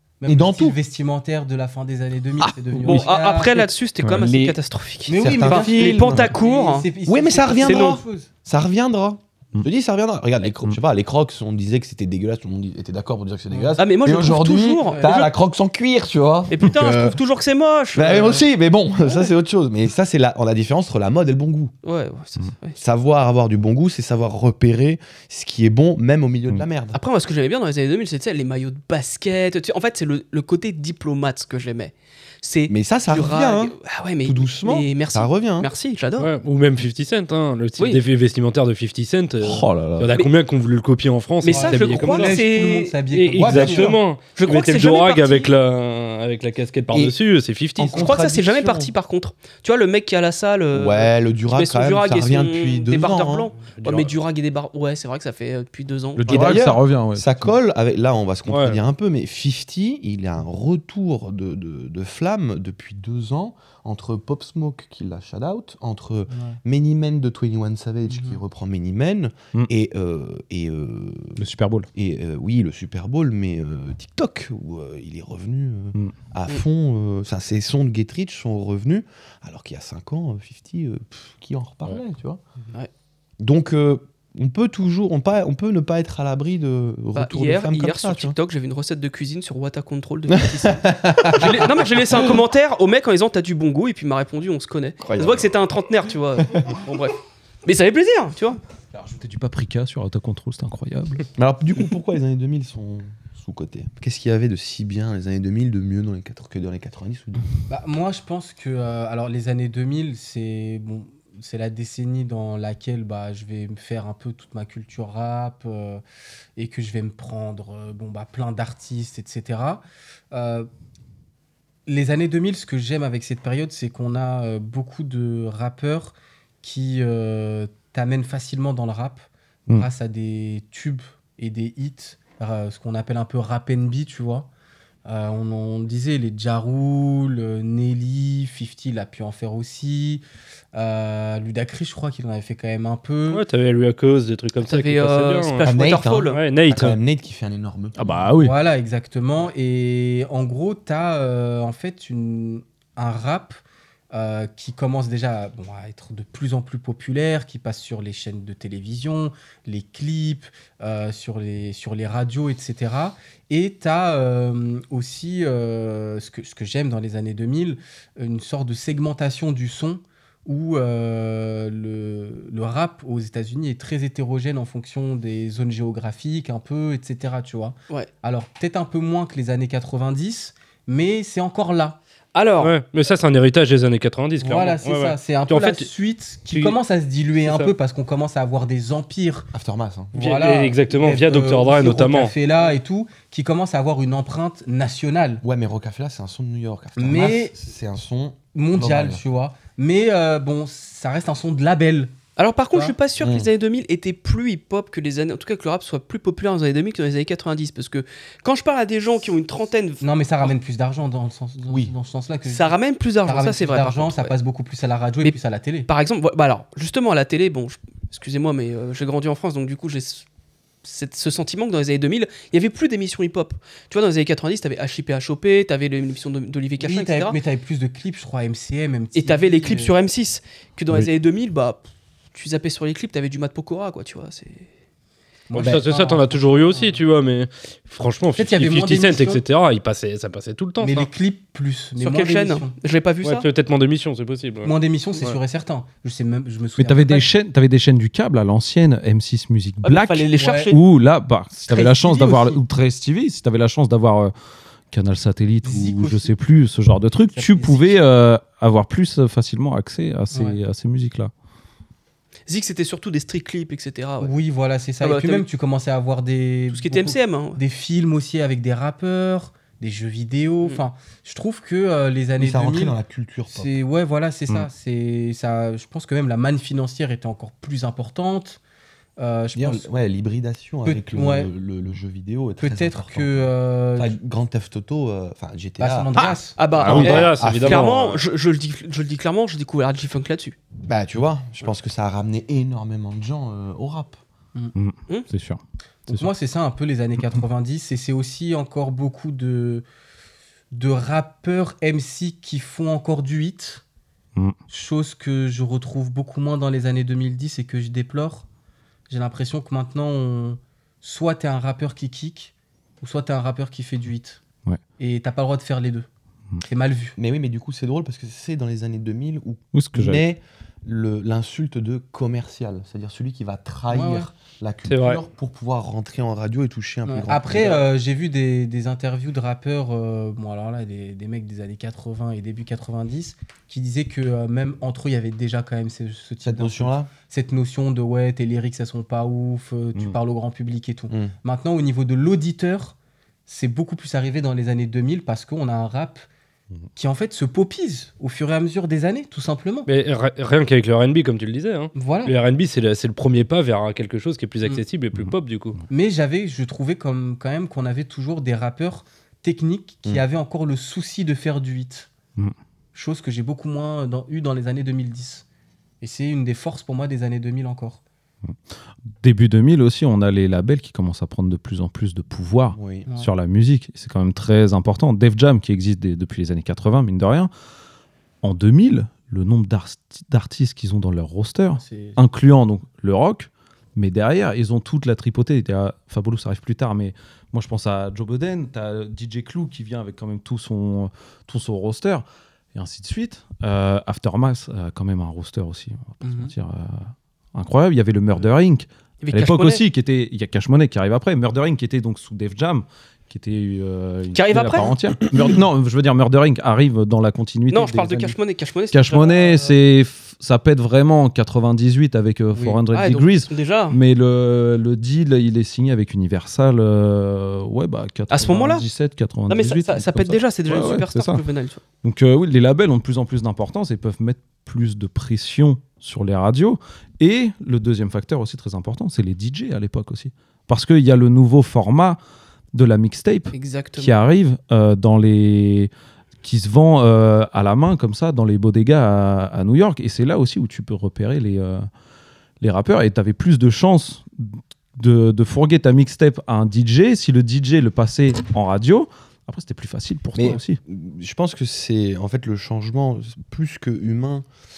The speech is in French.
Même Et dans le style tout. vestimentaire de la fin des années 2000, c'est devenu. Bon, Oscar. a- après, là-dessus, c'était quand même assez Les- catastrophique. Mais oui, mais certains Enfin, bien sûr. les films. pantacours. Il s'est- il Oui, s'est- mais ça il s'est- reviendra. c'est l'autre. Ça reviendra. Mm. Hmm. Je te dis ça reviendra. Regarde les crocs, Mm. je sais pas, les crocs on disait que c'était dégueulasse, tout le monde était d'accord pour dire que c'est dégueulasse. Ah, mais moi, Et je le trouve aujourd'hui, toujours. T'as Je- la croque sans cuir, tu vois. Et putain, je euh, trouve toujours que c'est moche. Bah, Euh, mais aussi, mais bon, ça c'est autre chose. Mais ça c'est la, la différence entre la mode et le bon goût. Ouais, ouais, ça, Mm. ouais. Savoir avoir du bon goût, c'est savoir repérer ce qui est bon, même au milieu de la merde. Hmm. Après, moi, ce que j'aimais bien dans les années 2000, c'était tu sais, les maillots de basket. tu sais, en fait, c'est le, le côté diplomate ce que j'aimais. C'est Mais ça, ça du revient, rag- hein. Ah ouais, mais tout doucement. mais merci. Ça revient. hein. Merci, j'adore. Ouais, ou même 50 Cent, hein, le type Oui. des vestimentaires de 50 Cent. euh, Oh là Il y là. en a Mais- combien qui ont voulu le copier en France Mais hein, ça, je s'habiller comme crois ça. que c'est- Tout le monde s'habillait Et- comme ça. Exactement. Je crois que Mettez c'est le jamais dorag parti. avec la, avec la casquette par-dessus, c'est 50. Je crois que ça, c'est jamais parti, Contradiction. par contre. Tu vois, le mec qui a la salle. euh, ouais, le qui met durag, son quand même, durag ça et revient son depuis deux débardeur ans. hein. blanc. Ouais, mais Durag et des barres. Ouais, c'est vrai que ça fait euh, depuis deux ans. Le Ouais. Et Durag, Ah, ça d'ailleurs, revient. ouais. Ça colle avec. Là, on va se contredire un peu, mais 50, il a un retour de, de, de flamme depuis deux ans entre Pop Smoke qui l'a shout out, entre Ouais. Many Men de 21 Savage qui Mhm. reprend Many Men Mhm. et, euh, et euh, Le Super Bowl. Et euh, oui, le Super Bowl, mais euh, TikTok, où euh, il est revenu euh, Mm. à fond. euh, ça, ses sons de Get Rich sont revenus, alors qu'il y a 5 ans, euh, 50, euh, pff, qui en reparlait, tu vois Ouais. Donc, euh, on peut toujours, on, pas, on peut ne pas être à l'abri de Bah, retour de hier, femmes hier comme ça, sur tu vois. TikTok, j'ai vu une recette de cuisine sur Wata Control de 50 Cent. J'ai la- Non, mais j'ai laissé un commentaire au mec en disant T'as du bon goût, et puis il m'a répondu On se connaît. Ça se voit que c'était un trentenaire, tu vois. bon, bref. Mais ça fait plaisir, tu vois. Il a rajouté du paprika sur Auto Control, c'est incroyable. Mais alors, du coup, pourquoi les années 2000 sont sous-cotées Qu'est-ce qu'il y avait de si bien les années 2000, de mieux dans les quatre- que dans les 90 ou dans- Bah, moi, je pense que euh, alors les années 2000, c'est bon, c'est la décennie dans laquelle bah, je vais me faire un peu toute ma culture rap euh, et que je vais me prendre euh, bon, bah, plein d'artistes, etc. Euh, les années 2000, ce que j'aime avec cette période, c'est qu'on a euh, beaucoup de rappeurs qui euh, t'amènent facilement dans le rap Mm. grâce à des tubes et des hits, euh, ce qu'on appelle un peu rap NB, tu vois. Euh, on, on disait les Jarul, Nelly, 50, il a pu en faire aussi. Euh, Ludacris, je crois qu'il en avait fait quand même un peu. Ouais, t'avais lui à cause, des trucs comme ça. T'avais qui passaient euh, bien, Splash Ah, Nate, Waterfall. ouais. Ouais, Nate. hein. Quand même Nate qui fait un énorme. Ah bah oui. Voilà, exactement. Et en gros, tu as en fait une, un rap euh, qui commence déjà bon, à être de plus en plus populaire, qui passe sur les chaînes de télévision, les clips, euh, sur, les, sur les radios, etc. Et tu as aussi, euh, ce que, ce que j'aime dans les années 2000, une sorte de segmentation du son où euh, le, le rap aux États-Unis est très hétérogène en fonction des zones géographiques, un peu, etc. Tu vois. Ouais. Alors peut-être un peu moins que les années 90, mais c'est encore là. Alors, Ouais, mais ça, c'est un héritage des années 90, clairement. Voilà, c'est Ouais, ça. ouais. C'est un Tu- peu en la fait, suite qui tu- commence à se diluer C'est un ça. peu parce qu'on commence à avoir des bah. empires. Aftermath. hein. Via- eh, voilà, exactement, Def, via Dr. Dre, Zero notamment. Café là et tout, qui commencent à avoir une empreinte nationale, Ouais, mais Rocafella, c'est un son de New York. Aftermath, Mais- c'est un son. mondiale, Normal. tu vois. Mais euh, bon, ça reste un son de label. alors par contre, Hein je suis pas sûr que Mm. les années 2000 étaient plus hip-hop que les années. En tout cas, que le rap soit plus populaire dans les années 2000 que dans les années 90. Parce que quand je parle à des gens qui ont une trentaine, Non, Ah. mais ça ramène plus d'argent dans le sens, dans, Oui. dans ce sens-là que ça ramène plus Ça d'argent. Ça, ramène c'est plus vrai. par d'argent, contre, ça ouais. passe beaucoup plus à la radio Mais- et plus à la télé. Par exemple, vo- bah alors, justement, à la télé, bon, je- excusez-moi, mais euh, j'ai grandi en France, donc du coup, j'ai s- cette- ce sentiment que dans les années 2000, il n'y avait plus d'émissions hip-hop. Tu vois, dans les années 90, t'avais HIP, t'avais l'émission de- d'Olivier Cachin, Oui, t'avais- etc. mais t'avais plus de clips, je crois, MCM, MTV. Et t'avais les clips euh, sur M6. Que dans les Oui. années 2000, bah, pff, tu zappais sur les clips, t'avais du Mat Pokora, quoi, tu vois. c'est- moi, ben, ah. ça, je- ça, t'en as toujours eu aussi, tu vois, mais franchement, Peut-être il y 50, avait moins 50 Cent, d'émissions. etc., il passait, ça passait tout le temps. Mais ça. les clips plus. Mais Sur moins quelle chaîne d'émissions. Je l'ai pas vu Ouais, ça. peut-être moins d'émissions, c'est possible. ouais. Moins d'émissions, c'est Ouais. sûr et certain. Je sais même, je me souviens. Mais t'avais pas des, chaînes, t'avais des chaînes du câble à l'ancienne M6 Music Ah, mais Black. fallait les chercher. Ou là, bah, si t'avais Trace la chance TV d'avoir aussi. ou Trace TV, si t'avais la chance d'avoir euh, Canal Satellite Zik ou je aussi. sais plus ce genre de truc, Ça tu s'appelait pouvais euh, avoir plus euh, facilement accès à ces, Ouais. à ces musiques-là. Zig, c'était surtout des street clips, etc. ouais. Oui, voilà, c'est ça. Ah et bah, puis t'as même, vu- tu commençais à avoir des. Tout ce qui était beaucoup- MCM. hein. Des films aussi avec des rappeurs, des jeux vidéo. Mm. Enfin, je trouve que euh, les années Mais ça rentrait 2000. dans la culture pop. C'est ouais voilà c'est ça Mm. c'est ça je pense que même la manne financière était encore plus importante Euh, je Dire, pense ouais, l'hybridation Peut- avec le, ouais. le- le jeu vidéo est très peut-être importante. que euh, Enfin, Grand Theft Auto, euh, enfin j'étais bah, San là. Andreas Ah bah, Ah oui, eh, Andreas, ah, évidemment. clairement, ouais. je, je le dis, je le dis clairement, j'ai découvert Archie Funk là-dessus. Bah tu vois, je pense que ça a ramené énormément de gens euh, au rap. C'est sûr. Donc sûr. moi c'est ça un peu les années 90 et c'est aussi encore beaucoup de de rappeurs MC qui font encore du hit Mm. chose que je retrouve beaucoup moins dans les années 2010 et que je déplore j'ai l'impression que maintenant on... soit t'es un rappeur qui kick ou soit t'es un rappeur qui fait du hit Ouais. et t'as pas le droit de faire les deux Mm. c'est mal vu Mais oui, mais du coup c'est drôle parce que c'est dans les années 2000 où Où est-ce que j'avais naît le- l'insulte de commercial, c'est-à-dire celui qui va trahir Ouais, ouais. la vrai. culture pour pouvoir rentrer en radio et toucher un Ouais. plus grand Après, public. euh, j'ai vu des, des interviews de rappeurs, euh, bon alors là, des, des mecs des années 80 et début 90, qui disaient que euh, même entre eux, il y avait déjà quand même ce, ce type cette d'influence. notion-là, Cette notion de ouais, tes lyrics, elles sont pas ouf, euh, tu Mm. parles au grand public et tout. Mm. Maintenant, au niveau de l'auditeur, c'est beaucoup plus arrivé dans les années 2000 parce qu'on a un rap Mm. qui en fait se popise au fur et à mesure des années, tout simplement. Mais ri- rien qu'avec le RB, comme tu le disais. hein. Voilà. Le RB, c'est le, c'est le premier pas vers quelque chose qui est plus Mm. accessible et plus Mm. pop, du coup. Mais j'avais, je trouvais comme, quand même qu'on avait toujours des rappeurs techniques qui Mm. avaient encore le souci de faire du hit. Mm. Chose que j'ai beaucoup moins dans- eu dans les années 2010. Et c'est une des forces pour moi des années 2000 encore. Début 2000 aussi, on a les labels qui commencent à prendre de plus en plus de pouvoir oui. Ouais. sur la musique. C'est quand même très important. Def Jam, qui existe des- depuis les années 80, mine de rien, en 2000, le nombre d'ar- d'artistes qu'ils ont dans leur roster, C'est- incluant donc le rock, mais derrière, ils ont toute la tripotée. Il y a- Fabulous arrive plus tard, mais moi je pense à Joe Budden, t'as DJ Clou qui vient avec quand même tout son, tout son roster, et ainsi de suite. Euh, Aftermath a quand même un roster aussi, on va pas se Hmm. Mhm. mentir, euh, incroyable. Il y avait le Murder Inc. Il y avait Hmm. À Cash l'époque Money, aussi, qui était, il y a Cash Money qui arrive après. Murder Inc. qui était donc sous Def Jam, qui était euh, une Qui arrive filiale à après part entière. Mur- non, je veux dire Murder Inc. arrive dans la continuité. Non, je des parle de années- Cash Money. Cash Money, c'était Cash déjà- Money, c'est f- ça pète vraiment en 98 avec euh, Oui. 400 Ah, donc, Degrees. Déjà. Mais le, le deal, il est signé avec Universal. euh, ouais, bah, 97, À ce moment-là 98. Non, mais ça, ça- ça comme pète déjà, c'est déjà Ouais, une ouais, c'est superstar ça. juvénile, tu vois. donc euh, oui, les labels ont de plus en plus d'importance et peuvent mettre plus de pression sur les radios. Et le deuxième facteur aussi très important, c'est les DJ à l'époque aussi. Parce qu'il y a le nouveau format de la mixtape Exactement. qui arrive euh, dans les... qui se vend euh, à la main comme ça dans les bodegas à, à New York. Et c'est là aussi où tu peux repérer les, euh, les rappeurs et tu avais plus de chances de, de fourguer ta mixtape à un DJ si le DJ le passait en radio. Après, c'était plus facile pour Mais- toi aussi. Je pense que c'est en fait le changement plus que humain